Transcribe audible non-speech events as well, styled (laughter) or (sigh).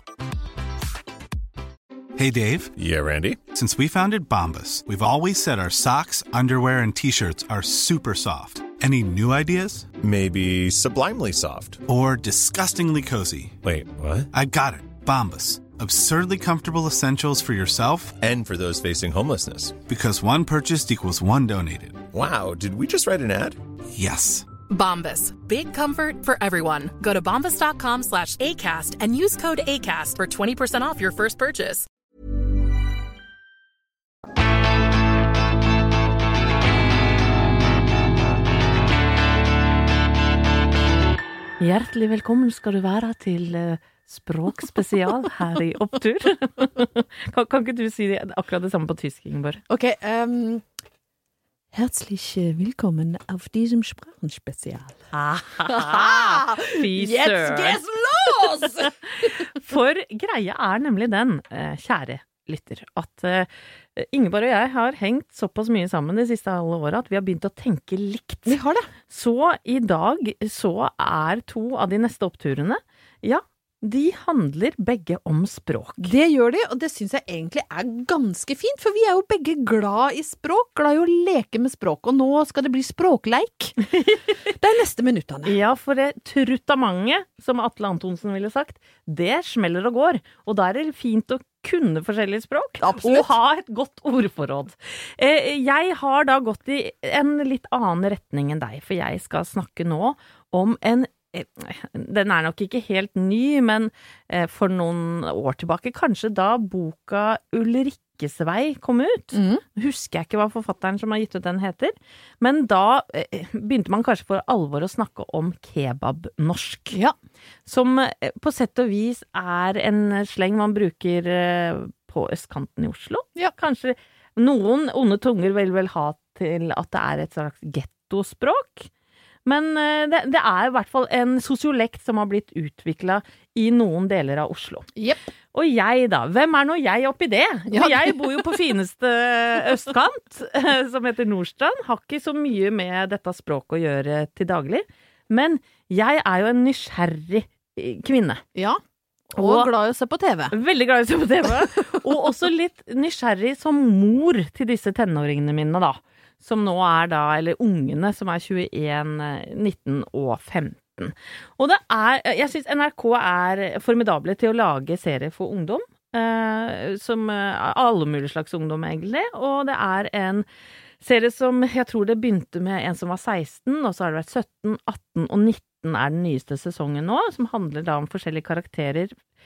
Hey Dave, Yeah, Randy. since we founded Bombus, we've always said our socks, underwear, and t shirts are super soft. Any new ideas? Maybe sublimely soft. Or disgustingly cozy? Wait, what? I got it. Bombus. Absurdly comfortable essentials for yourself And for those facing homelessness. because one purchased equals one donated. Wow, did we just write an ad? Yes. Bombas. Big comfort for everyone. Go to bombas.com slash ACAST and use code ACAST for 20% off your first purchase. Hjertelig velkommen skal du være til eh, språkspesial her i Opptur. (laughs) kan, kan ikke du si det, akkurat det samme på tysk, Ingeborg? Ok, um, Herzlich willkommen auf diesem Sprachenspezial. (laughs) Fy søren! (laughs) For greia er nemlig den, eh, kjære lytter, at eh, Ingeborg og jeg har hengt såpass mye sammen de siste halve åra at vi har begynt å tenke likt. Vi har det. Så i dag så er to av de neste oppturene Ja, de handler begge om språk. Det gjør de, og det syns jeg egentlig er ganske fint, for vi er jo begge glad i språk, glad i å leke med språk, og nå skal det bli språkleik. (laughs) det er neste minuttene. Ja, for det truttamentet, som Atle Antonsen ville sagt, det smeller og går. Og da er det fint å kunne forskjellige språk. Absolutt. Og ha et godt ordforråd. Eh, Jeg har da gått i en litt annen retning enn deg, for jeg skal snakke nå om en den er nok ikke helt ny, men eh, for noen år tilbake, kanskje da boka Ulrikkesvei kom ut. Mm. Husker jeg ikke hva forfatteren som har gitt ut den heter. Men da eh, begynte man kanskje for alvor å snakke om kebabnorsk. Ja. Som eh, på sett og vis er en sleng man bruker eh, på østkanten i Oslo. Ja. Kanskje noen onde tunger vil vel ha til at det er et slags gettospråk. Men eh, det, det er i hvert fall en sosiolekt som har blitt utvikla i noen deler av Oslo. Yep. Og jeg, da. Hvem er nå jeg oppi det? Ja. Jeg bor jo på fineste østkant, (laughs) som heter Nordstrand. Har ikke så mye med dette språket å gjøre til daglig. Men jeg er jo en nysgjerrig eh, kvinne. Ja. Og, Og- glad i å se på TV. Veldig glad i å se på TV. (laughs) Og også litt nysgjerrig som mor til disse tenåringene mine, da. Som nå er da, eller ungene som er 21, eh, 19 og 15. Og det er Jeg syns NRK er formidable til å lage serier for ungdom. Eh, som eh, alle mulige slags ungdom, egentlig. Og det er en serie som jeg tror det begynte med en som var 16, og så har det vært 17, 18 og 19 er den nyeste sesongen nå, som handler da om forskjellige karakterer